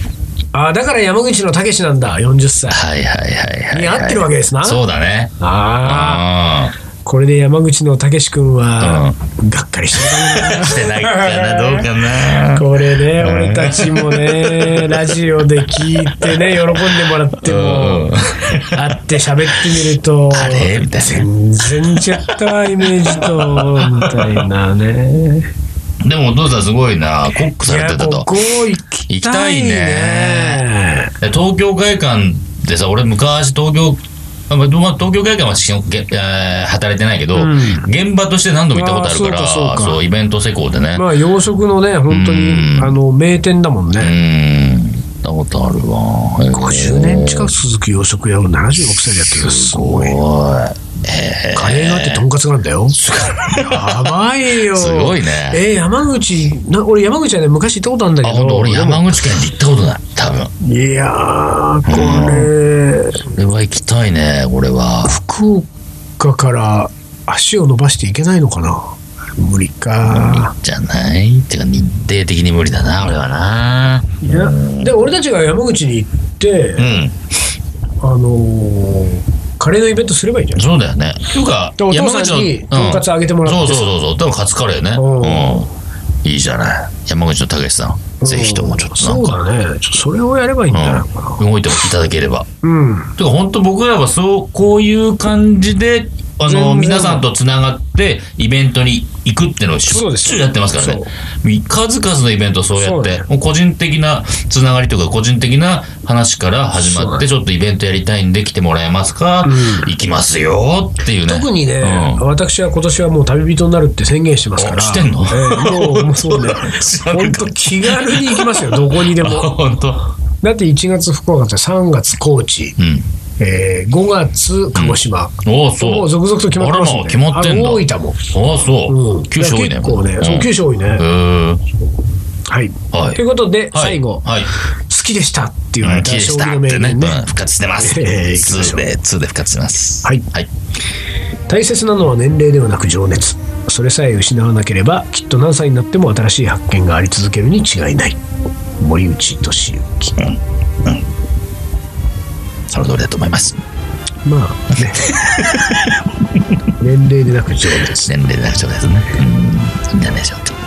あだから山口のたけしなんだ40歳はいはいはいはい。に合ってるわけですな。そうだね。ああ、あこれで山口のたけし君は、がっかりしてるあ。してないかな、どうか な。これね、俺たちもね、ラジオで聞いてね、喜んでもらってうもん、会って喋ってみると、あれみたいな。全然違ったわイメージと、みたいな ね。でもお父さんすごいな。コックいされや、てたことこ。行きたいね。で東京会館でさ、俺昔東京、あまあまあ東京会館はしげえー働いてないけど、うん現場として何度も行ったことあるかあら、ーそうそかそううかイベント施工でね。まあ、洋食のね、本当にう、んあの、名店だもんうね。ーん、行ったことあるわ。 50年近く続く洋食屋を76歳でやってるすすごごいい。。カレーがあってとんかつがあるんだよ。やばいよ。すごいねえー山口、な俺山口はね、昔行ったことあるんだあ、け本ど。当俺山口県で行ったことない。多分。いやー、これ、これは行きたいね、これは。福岡から足を伸ばしていけないのかな無理か。じゃないっていうか日程的に無理だな、俺はな。いや、で、俺たちが山口に行ってう、ん。あのー、カレーのイベントすればいいんじゃないそうだよね。っていうか、でお父さんに山口とんかつあげてもらってそうそうそうそう。多分カツカレーね。うんうん。いいじゃない。山口のたけしさん。ぜひともちょっとなんか。そうだね。ちょそれをやればいいんじゃないのかな。うん動いてもいただければ。うん。てか本当僕らはそう、こういう感じで、あ全の、然皆さんとつながって、イベントに行くっていうのをしそうょでっすちゅようやってますからね。数々のイベントをそうやそうっだてよ、もう個人的なつながりとか、個人的な話から始そまうっだて、ちょっとイベントやりたいんで来てもらえますか行きますよっていうね。特にね、うん私は今年はもう旅人になるって宣言してますから。あしてんのええもう、もうそうね。知 らなか本った当気軽に行きますよ、どこにであも。 本当。だって1月福岡って3月高知、うん。えー5月鹿児島。おお、もそうう。続々と決まってますあんらでま決まってんだ。あの大分も。ああ、そう。うん九州多いね。結構ね、そう九州多いね。うんへーはい。はいということで、はい最後、はい。好きでしたって言わうれん、綺た麗将し棋たのっ名てね言。うんね。復活してます。えー行きましょ2うで、2で復活してます。はいはい。大切なのは年齢ではなく情熱それさえ失わなければきっと何歳になっても新しい発見があり続けるに違いない森内俊之その通りだと思います。まあ ね年齢でなく情熱、年齢でなくちゃですね。うん。いいんじゃないでしょうか。